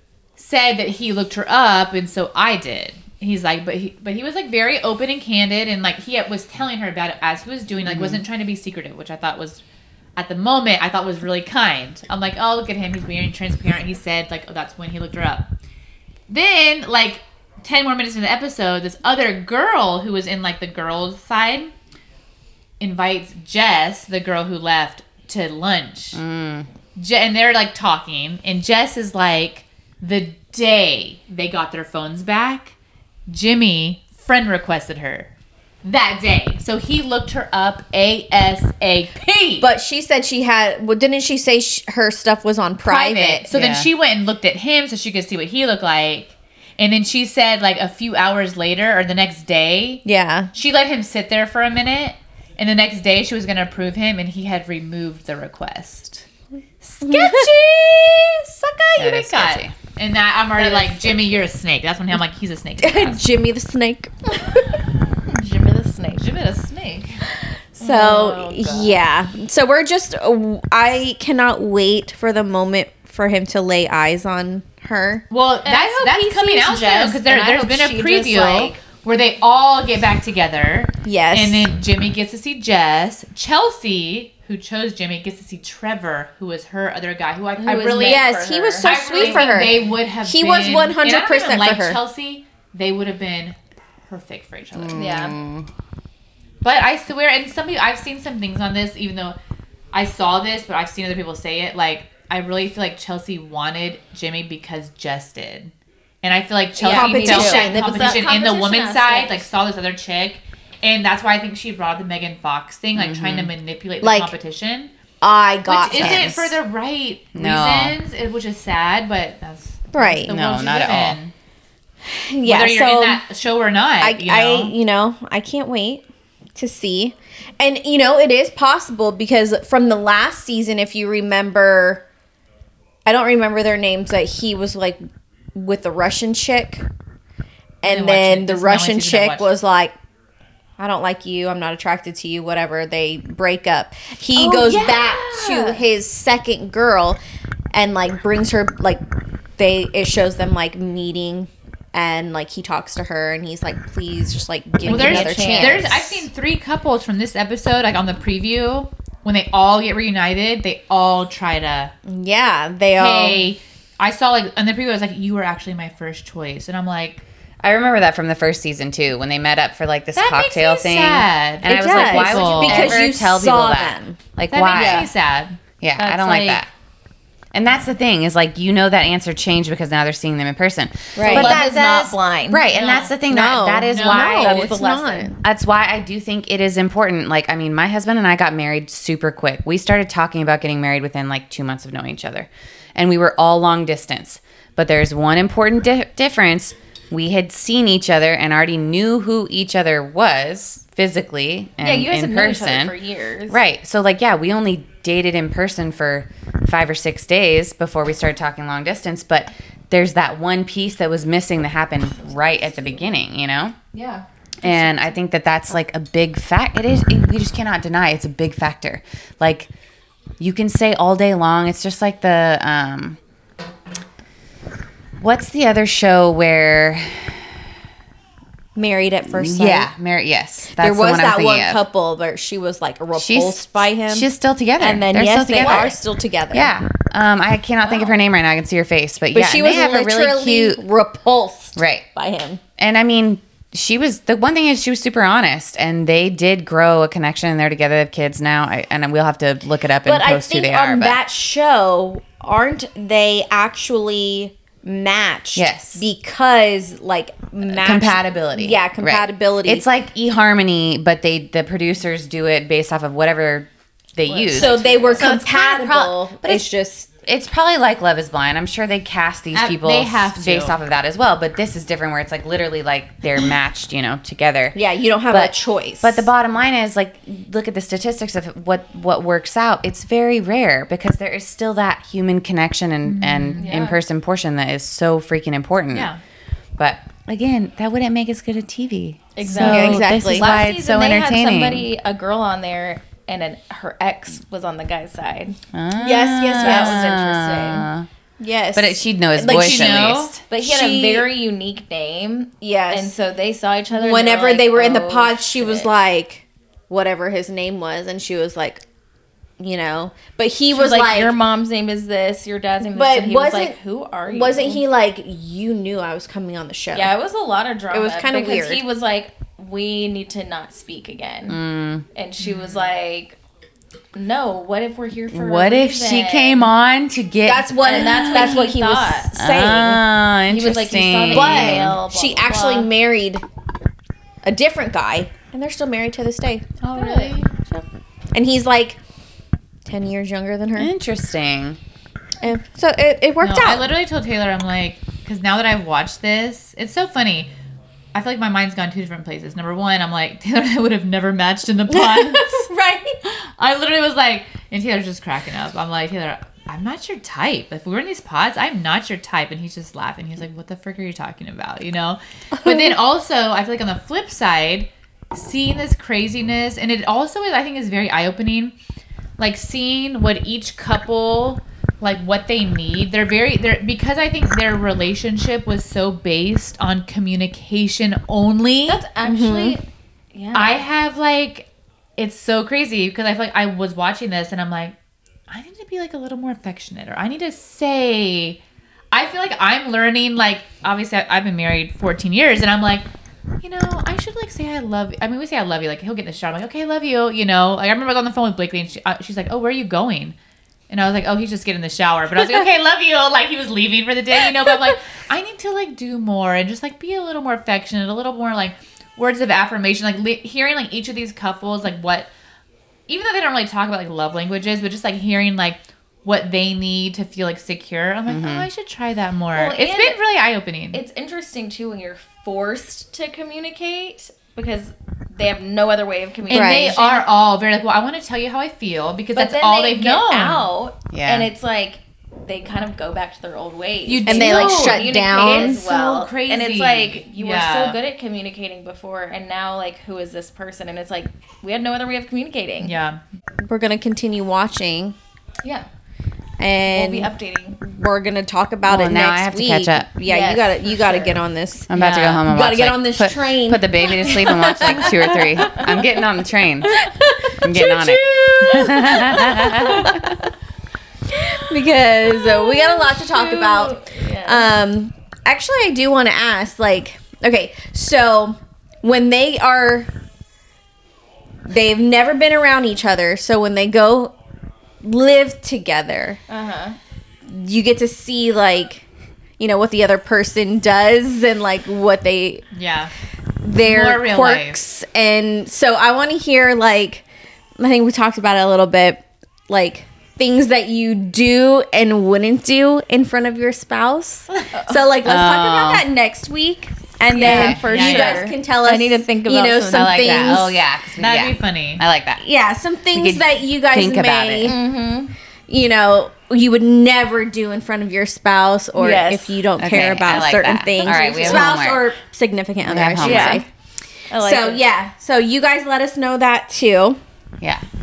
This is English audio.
said that he looked her up, and so I did. He's like, but he, but he was like very open and candid, and like he was telling her about it as he was doing, like wasn't trying to be secretive, which I thought was, at the moment, I thought was really kind. I'm like, oh look at him, he's being transparent. He said like, oh, that's when he looked her up. Then like ten more minutes in the episode, this other girl who was in like the girls' side invites Jess, the girl who left, to lunch. Je- and they're like talking, and Jess is like, the day they got their phones back, Jimmy friend requested her that day. So he looked her up ASAP. But she said she had, well, didn't she say sh- her stuff was on private? So Yeah. then she went and looked at him so she could see what he looked like. And then she said, like a few hours later or the next day, Yeah. she let him sit there for a minute. And the next day she was going to approve him and he had removed the request. Sketchy! Sucker, you That been is got. sketchy. And that, I'm already That is like, Jimmy, you're a snake. That's when I'm like, he's a snake. Jimmy Jimmy the snake. Jimmy the Snake. the snake. Oh, So yeah, so we're just I cannot wait for the moment for him to lay eyes on her. Well, that's hope he that's coming sees out soon Jess, because there, and I there's hope been a she just, preview like- where they all get back together. Yes. And then Jimmy gets to see Jess. Chelsea, who chose Jimmy, gets to see Trevor, who was her other guy, who I, I was really made Yes, for he her. was so I sweet really for think her. They would have. He been, was and I don't even 100% for like her. Chelsea, they would have been perfect for each other. Mm. Mm, Yeah. But I swear, and some people, I've seen some things on this, even though I saw this, but I've seen other people say it. Like, I really feel like Chelsea wanted Jimmy because Jess did. And I feel like Chelsea Competition. felt that It was that competition in the competition woman's aspect. side, like, saw this other chick. And that's why I think she brought the Megan Fox thing, like, trying to manipulate the Mm-hmm. Like, competition. I got Which isn't this. for the right No. reasons, it, which is sad, but that's. right. The No, world you not live at all. in. yeah. Whether you're so in that show or not, I, you know? I, you know, I can't wait to see. And you know, it is possible because from the last season, if you remember, I don't remember their names, but he was like with the Russian chick, watch and then it. This is the the only Russian season I chick watched. was like. I don't like you. I'm not attracted to you. Whatever. They break up. He Oh, goes yeah. back to his second girl, and like brings her like they. It shows them like meeting, and like he talks to her, and he's like, "Please, just like give Well, me there's, another chance." there's I've seen three couples from this episode, like on the preview, when they all get reunited, they all try to yeah, they Oh. all. hey. I saw like on the preview, I was like, you were actually my first choice, and I'm like, I remember that from the first season too, when they met up for like this That makes cocktail me thing, sad. and It I was like, does, "Why would you because ever you tell saw people that? them. Like, that why?" makes me sad. Yeah, I That's don't like, that. And that's the thing is like you know that answer changed because now they're seeing them in person. Right. But Love that is not does- blind. Right, and No. that's the thing that that is No. why No, that it's is the not. lesson. That's why I do think it is important. Like, I mean, my husband and I got married super quick. We started talking about getting married within like two months of knowing each other, and we were all long distance. But there's one important di- difference: we had seen each other and already knew who each other was physically and Yeah, you guys have in known each person other for years. Right. So like yeah, we only dated in person for 5 or 6 days before we started talking long distance, but there's that one piece that was missing that happened right at the beginning, you know? Yeah. And I think that that's like a big fact. It is it, we just cannot deny it's a big factor. Like you can say all day long, it's just like the um What's the other show where? married at first sight. Yeah, Mary. Yes, that's there the was one I'm that thinking one of. couple where she was like repulsed by him. She's still together. and then They're yes, still they together. are still together. Yeah. Um, I cannot think of her name right now. I can see her face, but, but yeah, she and was they have a literally really cute repulsed right. by him. And I mean, she was the one thing is she was super honest, and they did grow a connection, and they're together. They have kids now, I, and we'll have to look it up and But I post who think they on are. that show, aren't they actually matched? Yes. because like match- but compatibility, Yeah, Right. compatibility. It's like eHarmony, but they the producers do it based off of whatever they use. so they were So it's not a pro- compatible, but but it's, it's- just it's probably like Love is Blind. I'm sure they cast these Uh, people they have s- based to. off of that as well. But this is different, where it's like literally like they're matched, you know, together. yeah, you don't have But- a choice. But the bottom line is like look at the statistics of what what works out. It's very rare because there is still that human connection and Mm-hmm. and in person portion that is so freaking important. Yeah. But again, that wouldn't make as good a TV. Exactly. Yeah, So exactly. This is Last why Last it's season, so they had entertaining. somebody, a girl on there, and an, her ex was on the guy's side. Ah. yes, yes, That yes, was interesting. yes. But it, she'd know his Like, voice she'd at know. least. But he had She- a very unique name. yes, And so they saw each other. and whenever like, they were in the "Oh, pod, she was shit." like, whatever his name was, and she was like, you know. But he She was, like, your mom's name is this, your dad's name is But this. And he was wasn't- like, who are you? wasn't he like, you knew I was coming on the show? Yeah, it was a lot of drama. It was kinda because weird. He was like, "We need to not speak again," Mm. and she was like, "No, what if we're here for? a What if she reason?" came on to get that's what And that's, that's what he what he, was thought. saying. Ah, He was like, he interesting. saw the but Email, blah, she blah, actually blah. married a different guy, and they're still married to this day. Oh, really? And he's like ten years younger than Eh. her, interesting. and so it, it worked No, I out. literally told Taylor, I'm like, because now that I've watched this, it's so funny. I feel like my mind's gone two different places. Number one, I'm like, Taylor and I would have never matched in the pod. right? I literally was like, and Taylor's just cracking up. I'm like, Taylor, I'm not your type. If we were in these pods, I'm not your type. And he's just laughing. He's like, what the frick are you talking about? You know? But then also, I feel like on the flip side, seeing this craziness, and it also is I think is very eye opening, like seeing what each couple like what they need. They're very they're because I think their relationship was so based on communication only. That's actually, Mm-hmm. yeah. I have like it's so crazy because I feel like I was watching this and I'm like, I need to be like a little more affectionate or I need to say I feel like I'm learning like obviously I- I've been married 14 years and I'm like you know, I should like say I love. I mean, we say I love you. Like he'll get in the shower. I'm like, okay, I love you. You know, like I remember I was on the phone with Blakely, and she, uh, she's like, oh, where are you going? And I was like, oh, he's just getting in the shower. But I was like, okay, love you. Like he was leaving for the day, you know. But I'm like, I need to like do more and just like be a little more affectionate, a little more like words of affirmation, like li- hearing like each of these couples, like what, even though they don't really talk about like love languages, but just like hearing like what they need to feel like secure. I'm like, oh, I should try that more. Well, it's and been really eye opening. it's interesting too when you're forced to communicate because they have no other way of And communicating. Right. they are all very like, well, I want to tell you how I feel because but that's then all they they've get known. out, Yeah. and it's like they kind of go back to their old ways. You And they, like, do. shut communicate down. as It's so well. crazy. And it's like you were Yeah. so good at communicating before, and now like who is this person? And it's like we had no other way of communicating. Yeah. We're gonna continue watching, yeah. We'll and be updating. we're gonna talk about Well, it now I next have to week. catch up. Yeah, Yes, you gotta for you gotta sure. get on this. I'm about to Yeah. go home and You gotta watch, get like, on this put, train. Put the baby to sleep and watch like two or three. I'm getting on the train. I'm getting on it. because uh, we got a lot to talk about. Yeah. Um, actually, I do want to ask. Like, okay, so when they are, they've never been around each other. So when they go live together, Uh huh. you get to see like, you know, what the other person does and like what they Yeah. More their real quirks and so i want to hear like i think we talked about it a little bit like things that you do and wouldn't do in front of your spouse so like let's talk about Oh. that next week and Yeah, then for you sure. guys can tell us I need to think you about know some- some I like things that. Oh yeah, 'cause we- That'd yeah. be funny. I like that. yeah some things could that you guys think may about it. Mm-hmm. you know you would never do in front of your spouse or Yes. if you don't Okay, care I about like certain that. things All right, we have spouse or homework. significant other i have should homework. say Yeah. I like so it. yeah, so you guys let us know that too, Yeah.